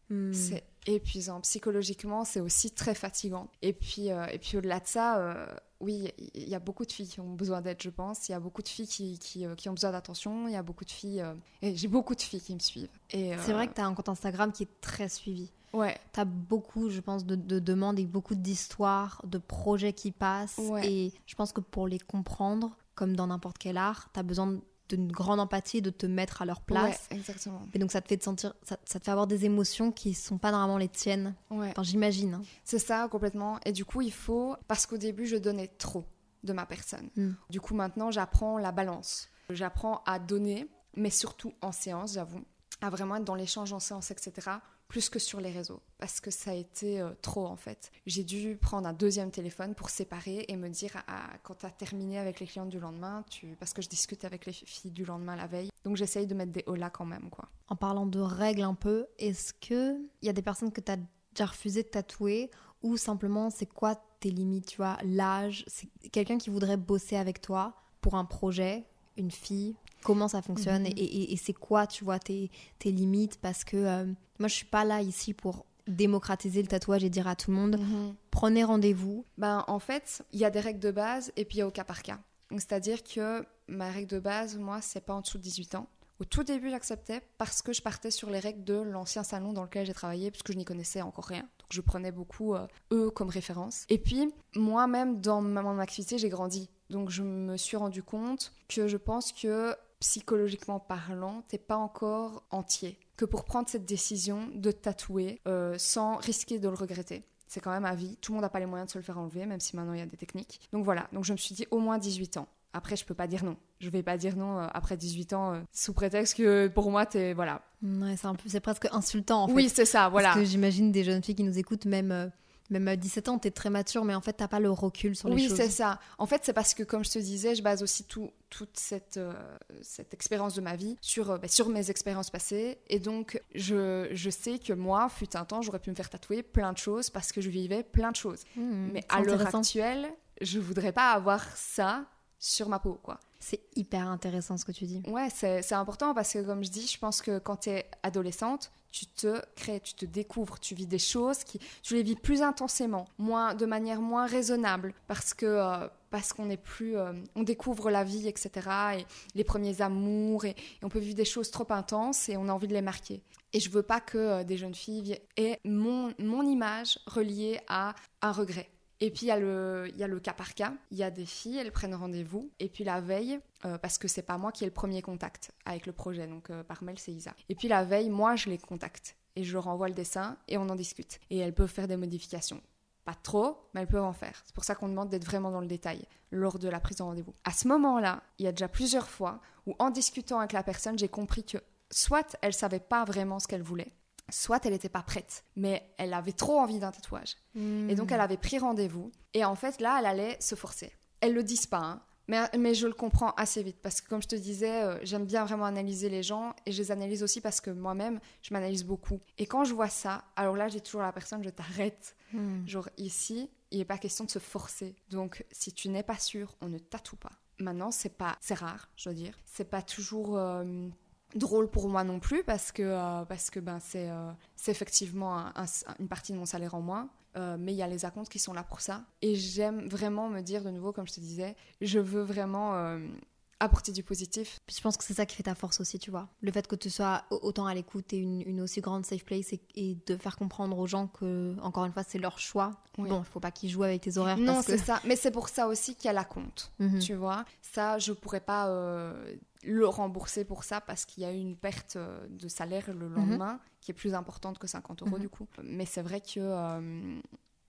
Hmm. C'est épuisant. Psychologiquement, c'est aussi très fatigant. Et puis, euh, et puis au-delà de ça, euh, oui, il y a beaucoup de filles qui ont besoin d'aide, je pense. Il y a beaucoup de filles qui, qui, euh, qui ont besoin d'attention. Il y a beaucoup de filles. et j'ai beaucoup de filles qui me suivent. C'est vrai que tu as un compte Instagram qui est très suivi. Ouais, Tu as beaucoup, je pense, de, de demandes et beaucoup d'histoires, de projets qui passent. Ouais. Et je pense que pour les comprendre, comme dans n'importe quel art, tu as besoin d'une grande empathie, de te mettre à leur place. ouais, exactement. Et donc ça te fait te sentir, ça, ça te fait avoir des émotions qui sont pas normalement les tiennes. Ouais. Enfin, j'imagine. hein. C'est ça, complètement. Et du coup, il faut. Parce qu'au début, je donnais trop de ma personne. Mm. Du coup, maintenant, j'apprends la balance. J'apprends à donner, mais surtout en séance, j'avoue. À vraiment être dans l'échange en séance, etc. Plus que sur les réseaux. Parce que ça a été euh, trop, en fait. J'ai dû prendre un deuxième téléphone pour séparer et me dire, ah, quand tu as terminé avec les clientes du lendemain, parce que je discute avec les filles du lendemain la veille. Donc, j'essaye de mettre des holas quand même, quoi. En parlant de règles un peu, est-ce que il y a des personnes que tu as déjà refusé de tatouer ou simplement c'est quoi tes limites, tu vois, l'âge, c'est quelqu'un qui voudrait bosser avec toi pour un projet, une fille, comment ça fonctionne Mhm. et, et- et c'est quoi, tu vois, tes, tes limites parce que euh, moi je suis pas là ici pour démocratiser le tatouage et dire à tout le monde prenez rendez-vous. Ben, en fait, il y a des règles de base et puis il y a au cas par cas. C'est-à-dire que ma règle de base, moi, c'est pas en dessous de 18 ans. Au tout début, j'acceptais parce que je partais sur les règles de l'ancien salon dans lequel j'ai travaillé, puisque je n'y connaissais encore rien. Donc je prenais beaucoup euh, eux comme référence. Et puis, moi-même, dans ma, mon activité, j'ai grandi. Donc je me suis rendu compte que je pense que psychologiquement parlant, t'es pas encore entier. Que pour prendre cette décision de tatouer euh, sans risquer de le regretter. C'est quand même à vie. Tout le monde n'a pas les moyens de se le faire enlever, même si maintenant il y a des techniques. Donc voilà, donc je me suis dit au moins 18 ans. Après, je peux pas dire non. Je vais pas dire non euh, après 18 ans euh, sous prétexte que pour moi, t'es. Voilà. Ouais, c'est un peu, c'est presque insultant en fait. oui, c'est ça, voilà. Parce que j'imagine des jeunes filles qui nous écoutent, même, euh, même à 17 ans, t'es très mature, mais en fait, t'as pas le recul sur les Oui, choses. c'est ça. En fait, c'est parce que, comme je te disais, je base aussi tout, toute cette, euh, cette expérience de ma vie sur, euh, bah, sur mes expériences passées. Et donc, je, je sais que moi, fut un temps, j'aurais pu me faire tatouer plein de choses parce que je vivais plein de choses. Mmh, Mais à l'heure actuelle, je voudrais pas avoir ça sur ma peau, quoi. C'est hyper intéressant ce que tu dis. Ouais, c'est important parce que, comme je dis, je pense que quand tu es adolescente, tu te crées, tu te découvres, tu vis des choses qui, tu les vis plus intensément, moins, de manière moins raisonnable, parce que euh, parce qu'on est plus, euh, on découvre la vie, etc. Et les premiers amours, et, et on peut vivre des choses trop intenses et on a envie de les marquer. Et je veux pas que euh, des jeunes filles aient mon, mon image reliée à un regret. Et puis il y, a le, cas par cas. Il y a des filles, elles prennent rendez-vous. Et puis la veille, euh, parce que c'est pas moi qui ai le premier contact avec le projet, donc euh, par mail c'est Isa. Et puis la veille, moi je les contacte. Et je leur envoie le dessin et on en discute. Et elles peuvent faire des modifications. Pas trop, mais elles peuvent en faire. C'est pour ça qu'on demande d'être vraiment dans le détail lors de la prise de rendez-vous. À ce moment-là, il y a déjà plusieurs fois où en discutant avec la personne, j'ai compris que soit elle savait pas vraiment ce qu'elle voulait, soit elle n'était pas prête, mais elle avait trop envie d'un tatouage. Et donc elle avait pris rendez-vous. Et en fait, là, elle allait se forcer. Elles le disent pas, hein, mais, mais je le comprends assez vite parce que comme je te disais, euh, j'aime bien vraiment analyser les gens et je les analyse aussi parce que moi-même, je m'analyse beaucoup. Et quand je vois ça, alors là, j'ai toujours la personne, je t'arrête. Genre ici, il n'est pas question de se forcer. Donc si tu n'es pas sûr, on ne tatoue pas. Maintenant, c'est pas, c'est rare, je veux dire. C'est pas toujours euh, drôle pour moi non plus parce que euh, parce que ben c'est euh, c'est effectivement un- un- une partie de mon salaire en moins. Euh, mais il y a les acomptes qui sont là pour ça. Et j'aime vraiment me dire de nouveau, comme je te disais, je veux vraiment apporter du positif. Puis je pense que c'est ça qui fait ta force aussi, tu vois. Le fait que tu sois au- autant à l'écoute et une, une aussi grande safe place et, et de faire comprendre aux gens que, encore une fois, c'est leur choix. Oui. Bon, il faut pas qu'ils jouent avec tes horaires Non, que... c'est ça. Mais c'est pour ça aussi qu'il y a la compte. Mhm. Tu vois, ça, je pourrais pas euh, le rembourser pour ça parce qu'il y a eu une perte euh, de salaire le lendemain qui est plus importante que 50 euros Mhm. du coup. Mais c'est vrai que. euh,